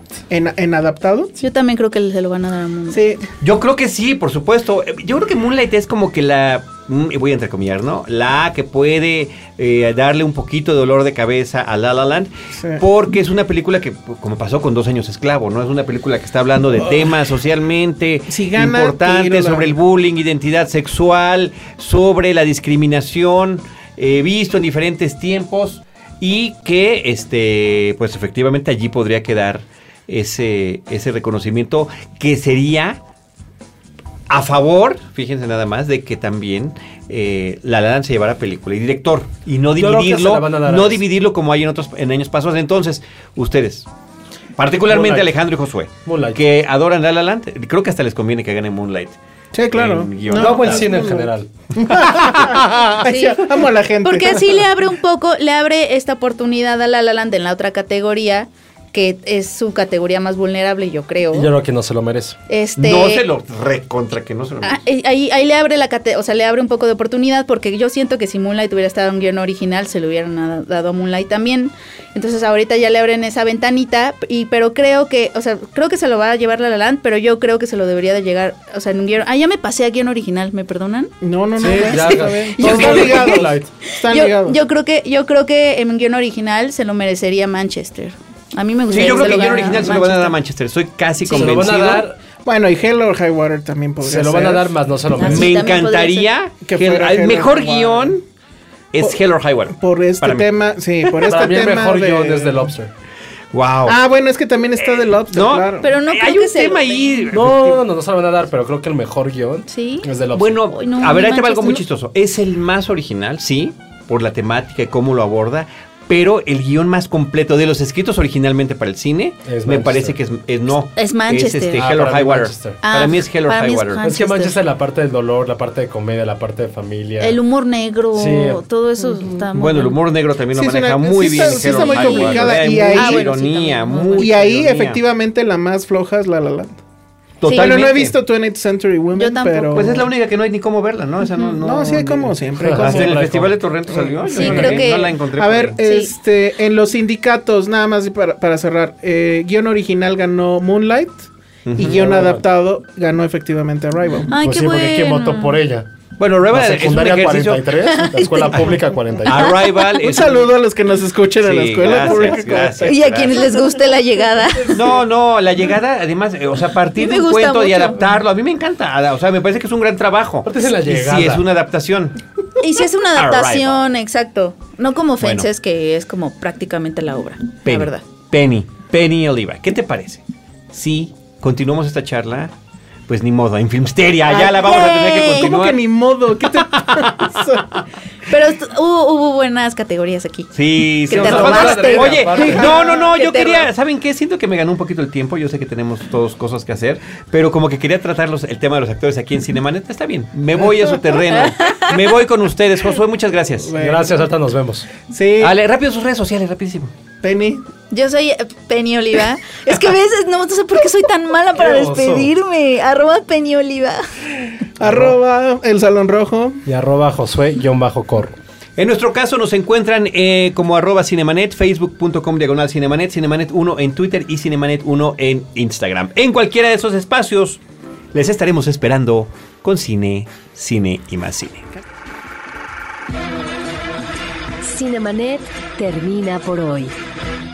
¿En, en adaptado? Yo también creo que se lo van a dar a Moonlight. Sí. Yo creo que sí, por supuesto. Eh, Yo creo que Moonlight es como que la. mm, Voy a entrecomillar, ¿no? La que puede eh, darle un poquito de dolor de cabeza a La La Land. Sí. Porque es una película que, pues, como pasó con Dos Años Esclavo, ¿no? Es una película que está hablando de temas socialmente Si gana, tiro importantes, la- sobre el bullying, identidad sexual, sobre la discriminación, eh, visto en diferentes tiempos. Y que, este, pues efectivamente allí podría quedar ese, ese reconocimiento que sería a favor, fíjense nada más, de que también eh, la La Land se llevara película y director. Y no Yo creo que se dividirlo, la van a dar a no Alex. dividirlo como hay en otros en años pasados. Entonces, ustedes, particularmente Moonlight. Alejandro y Josué, Moonlight. que adoran La La Land, creo que hasta les conviene que gane Moonlight. Sí, claro. pues En guión. No, No, hago el no, cine en general. Ah, Ay, sí, Amo a la gente. Porque así le abre un poco, le abre esta oportunidad a La La Land en la otra categoría que es su categoría más vulnerable, yo creo. Y yo creo que no se lo merece. Este, No se lo recontra que no se lo Ah, eh, Ahí, ahí le abre la cate- o sea, le abre un poco de oportunidad porque yo siento que si Moonlight hubiera estado en guión original se lo hubieran a- dado a Moonlight también. Entonces ahorita ya le abren esa ventanita y pero creo que, o sea, creo que se lo va a llevar La La Land, pero yo creo que se lo debería de llegar, o sea, en un guión. Ah, ya me pasé a guión original, ¿me perdonan? No, no, no. Sí, güey, ya, está ya. bien. Yo- Están ligados. Están Yo, ligados. yo creo que yo creo que en un guión original se lo merecería Manchester. A mí me Sí, gustaría yo creo que el lo guión ganara original se lo van a dar a Manchester. Estoy casi Se lo van convencido. a dar, Bueno, y Hell or High Water también podría se lo van a ser. dar, más no se lo Así merece. Me también encantaría que Que fuera el Hell or mejor High Water. guión es Hell or High Water. Por este Para mí. tema, sí, por este Para mí el tema mejor de... guión es de Lobster. Wow. Ah, bueno, es que también está de Lobster, no, claro. Pero no Hay creo un que se tema lo ahí. No, no, no, no se lo van a dar, pero creo que el mejor guión Sí. es de Lobster. Bueno, Ay, no, a ver, ahí te va Manchester, algo muy no. chistoso. Es el más original, sí, por la temática y cómo lo aborda, pero el guión más completo de los escritos originalmente para el cine, Es me Manchester. parece que es, es- no. Es Manchester. Es este, Ah, Hell or para mí High Water. Manchester. para Ah, mí es Hell or para High mí es Water. es que Manchester. Manchester la parte del dolor, la parte de comedia, la parte de familia. El humor negro, Sí. todo eso está muy Bueno, el bien. humor negro también lo Sí, es maneja una- muy sí bien. está- sí Hell está or muy High Water. complicada, y Hay ahí- mucha Ah, bueno, sí, ironía, también. mucha y ahí ironía. efectivamente la más floja es La La Land. Totalmente. Bueno, no he visto 20th Century Women, Yo tampoco. pero... Pues es la única que no hay ni cómo verla, ¿no? Esa no, no, No, sí hay como siempre. hay como- Hasta en el Ajá. Festival de Torrento salió. yo Sí, no la creo vi, que- No la encontré. A por ver, ahí. Sí. este, en los sindicatos, nada más para, para cerrar. eh, guión original ganó Moonlight y Ah. guión adaptado ganó efectivamente Arrival. Ay, Pues qué sí, bueno. porque ¿quién votó por ella? bueno, Rueba La es un secundaria ejercicio. 43, la escuela pública 43. Arrival Un es saludo a los que nos escuchen en la Sí, escuela. gracias, pública. gracias. Y a quienes les guste la llegada. No, no, la llegada, además, eh, o sea, A partir mí de me un gusta cuento y mucho. adaptarlo, a mí me encanta, Ada, o sea, me parece que es un gran trabajo. Aparte es la Y llegada. Sí, es una adaptación. Y si es una adaptación, exacto. No como Bueno. Fences, que es como prácticamente la obra, Penny, la verdad. Penny, Penny Oliva, ¿qué te parece? Si continuamos esta charla, pues ni modo, en Filmsteria, ya Ay, la vamos a tener que yay. ¿Cómo que continuar. ni modo? ¿Qué te pasa? Pero est- hubo, hubo buenas categorías aquí. Sí, Que sí, te nos falta la robaste. tarea, Oye, aparte. no, no, no, Que yo te quería, robaste. ¿saben qué? Siento que me ganó un poquito el tiempo, yo sé que tenemos todos cosas que hacer, pero como que quería tratar los- el tema de los actores aquí en Cinemanet, está bien, me voy a su terreno, me voy con ustedes, Josué, muchas gracias. Gracias, ahorita nos vemos. Sí, Ale, rápido sus redes sociales, rapidísimo. Penny. Yo soy eh, Penny Oliva. Es que a veces no, no sé por qué soy tan mala para Qué oso. despedirme. Arroba Penny Oliva. Arroba el Salón Rojo. Y arroba Josué-Cor. En nuestro caso nos encuentran eh, como arroba cinemanet, facebook.com diagonal cinemanet, cinemanet1 en Twitter y cinemanet1 en Instagram. En cualquiera de esos espacios les estaremos esperando con cine, cine y más cine. Cinemanet termina por hoy.